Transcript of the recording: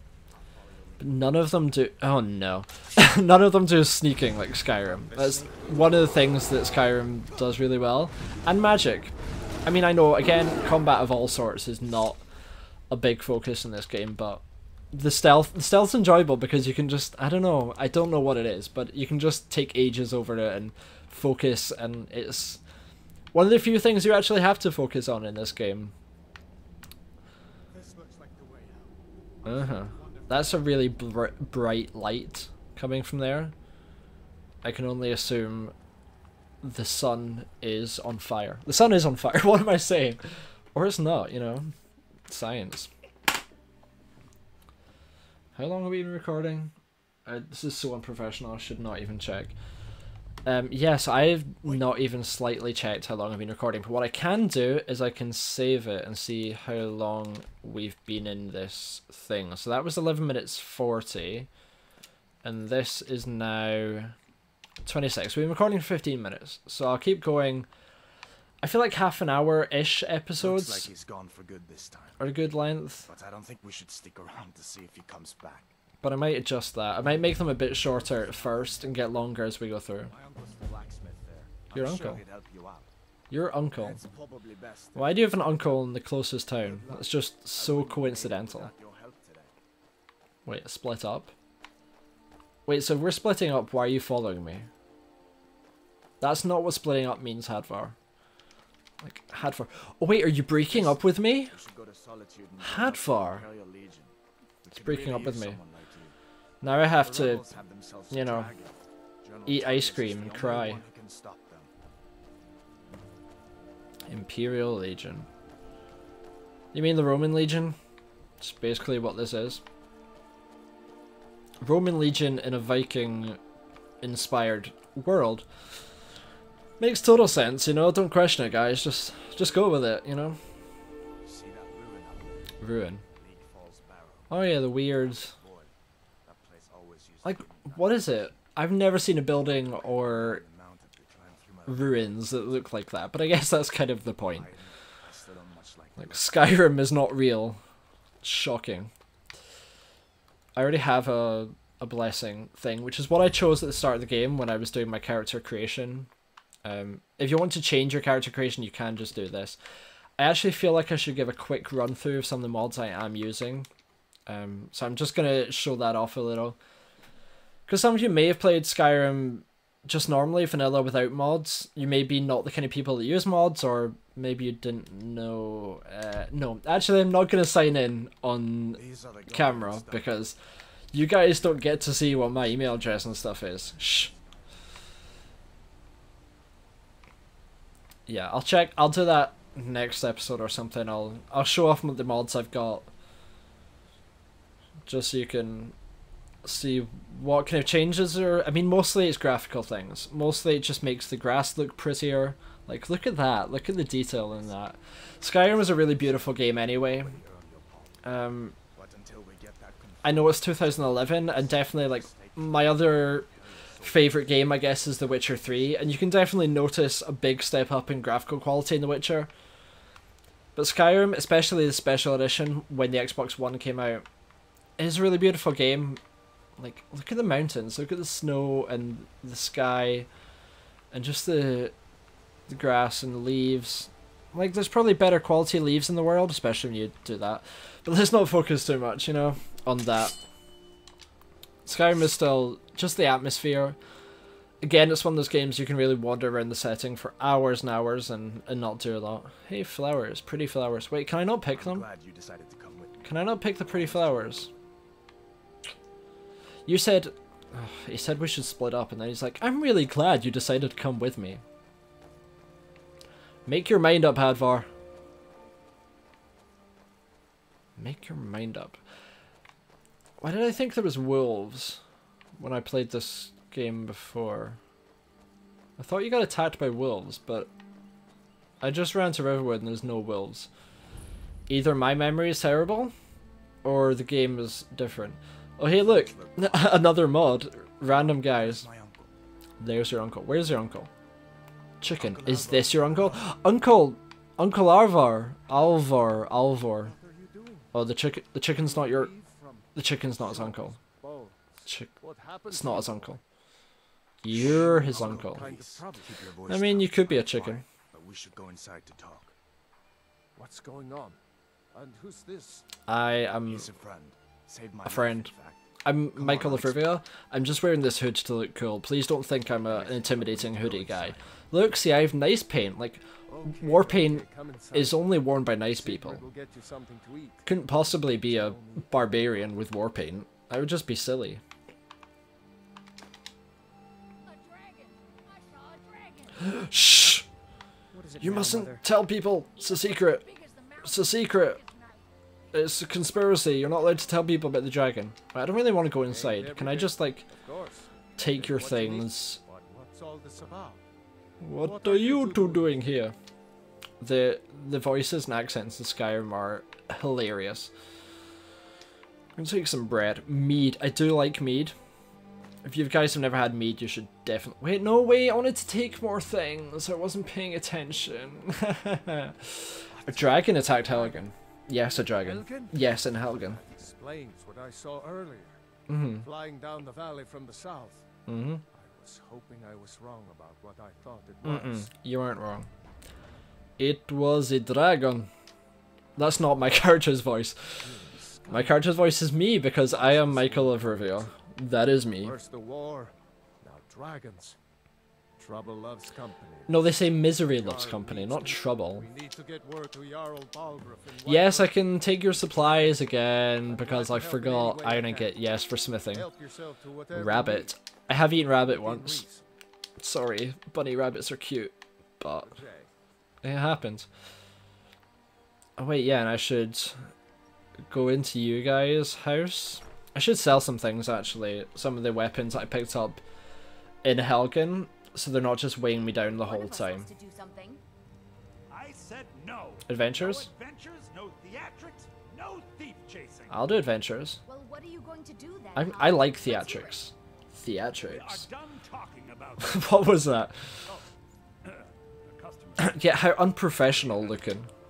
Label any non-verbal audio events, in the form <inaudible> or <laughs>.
But none of them do oh no. <laughs> none of them do sneaking like Skyrim. That's one of the things that Skyrim does really well. And magic. I mean I know again combat of all sorts is not a big focus in this game, but the stealth the stealth's enjoyable because you can just I don't know, I don't know what it is, but you can just take ages over it and focus and it's one of the few things you actually have to focus on in this game. Out. Uh-huh. That's a really br- bright light coming from there. I can only assume the sun is on fire. The sun is on fire. <laughs> What am I saying? Or it's not, you know. Science. How long have we been recording? Uh, this is so unprofessional. I should not even check. Um, yes, I've not even slightly checked how long I've been recording, but what I can do is I can save it and see how long we've been in this thing. So that was 11 minutes 40, and this is now 26. We've been recording for 15 minutes, so I'll keep going. I feel like half an hour-ish episodes Looks like he's gone for good this time. are a good length, But I don't think we should stick around to see if he comes back. but I might adjust that. I might make them a bit shorter at first and get longer as we go through. My uncle's the blacksmith there. Your I'm uncle? Sure you. Your uncle. Why do you have an uncle in the closest town? That's just so coincidental. Without your help today. Wait, split up? Wait, so we're splitting up, why are you following me? That's not what splitting up means, Hadvar. Like, Hadvar. Oh wait, are you breaking up with me? Hadvar. Could breaking up with me. Now I have to you know, eat ice cream and cry. Imperial Legion. You mean the Roman Legion? It's basically what this is. Roman Legion in a Viking inspired world. Makes total sense, you know, don't question it guys, just just go with it, you know? Ruin? Oh yeah, the weird Boy, that place always used like what is it? I've never seen a building or ruins that look like that, but I guess that's kind of the point. Like. Skyrim is not real. Shocking. I already have a a blessing thing, which is what I chose at the start of the game when I was doing my character creation. Um, if you want to change your character creation, you can just do this. I actually feel like I should give a quick run through of some of the mods I am using. Um, so I'm just gonna show that off a little. Because some of you may have played Skyrim just normally vanilla without mods. You may be not the kind of people that use mods, or maybe you didn't know. Uh, no, actually, I'm not gonna sign in on These are the camera because you guys don't get to see what my email address and stuff is. Shh. Yeah, I'll check. I'll do that next episode or something. I'll I'll show off the mods I've got, just so you can see what kind of changes are. I mean, mostly it's graphical things. Mostly it just makes the grass look prettier. Like, look at that. Look at the detail in that. Skyrim is a really beautiful game anyway. Um, I know it's 2011, and definitely like my other favorite game, I guess, is The Witcher 3, and you can definitely notice a big step up in graphical quality in The Witcher. But Skyrim, especially the special edition when the Xbox One came out, is a really beautiful game. Like, look at the mountains, look at the snow and the sky, and just the the grass and the leaves. Like, there's probably better quality leaves in the world, especially when you do that. But let's not focus too much, you know, on that. Skyrim is still just the atmosphere. again, it's one of those games you can really wander around the setting for hours and hours and, and not do a lot. Hey, flowers, pretty flowers. Wait, can I not pick them? glad you decided to come with me. Can I not pick the pretty flowers? You said, he said we should split up, and then he's like, I'm really glad you decided to come with me. Make your mind up, Hadvar. Make your mind up. Why did I think there was wolves when I played this game before? I thought you got attacked by wolves, but I just ran to Riverwood and there's no wolves. Either my memory is terrible, or the game is different. Oh hey look, <laughs> another mod. Random guys. There's your uncle. Where's your uncle? Chicken. Is this your uncle? Uncle! Uncle Arvar! Alvar. Alvor. What are you doing? Oh, the chicken. The chicken's not your. The chicken's not his uncle. bones. Chick. It's not his uncle. You're his uncle. Kind of trouble. Keep your voice I mean, you could be a I'm chicken. But we should go inside to talk. What's going on? And who's this? I am. He's a friend. Saved my A friend. Life. I'm Come Michael on, of Rivia. I'm just wearing this hood to look cool. Please don't think I'm a, an intimidating hoodie guy. Look, see, I have nice paint. Like, Okay, war paint come is only worn by nice Sigrid people. will get you something to eat. Couldn't possibly be a barbarian with war paint. I would just be silly. A dragon! I saw a dragon! <gasps> Shh! What is it You mustn't tell people. It's a secret. Big as the mountain It's a secret. It's a conspiracy. You're not allowed to tell people about the dragon. I don't really want to go inside. Can I just, like, take your What you need. things? But what's all this about? What are you two doing? doing here? The the voices and accents in Skyrim are hilarious. I'm gonna take some bread. Mead. I do like mead. If you guys have never had mead, you should definitely. Wait, no, wait. I wanted to take more things. I wasn't paying attention. <laughs> a dragon attacked Helgen. Yes, a dragon. Helgen? Yes, in Helgen. Explains what I saw earlier. Mhm. Flying down the valley from the south. Mhm. I was hoping I was wrong about what I thought it was. You aren't wrong. It was a dragon. That's not my <laughs> character's voice. My character's voice is me because I am Michael of Rivia. That is me. First the war, now dragons. Trouble loves company. No, they say misery loves company, not trouble. We need to get word to Jarl Yes, I can take your supplies again because I forgot iron get Yes, for smithing. Help yourself to whatever Rabbit. I have eaten rabbit once. Sorry, bunny rabbits are cute, but it happens. Oh wait, yeah, and I should go into you guys' house. I should sell some things actually. Some of the weapons I picked up in Helgen, so they're not just weighing me down the whole time. To do something. I said no. Adventures? No adventures, no theatrics, no thief chasing. I'll do adventures. Well, what are you going to do then? I'm. I like Let's hear it. theatrics. Theatrics. done talking about <laughs> this. what was that? Oh. <coughs> The yeah, how unprofessional looking.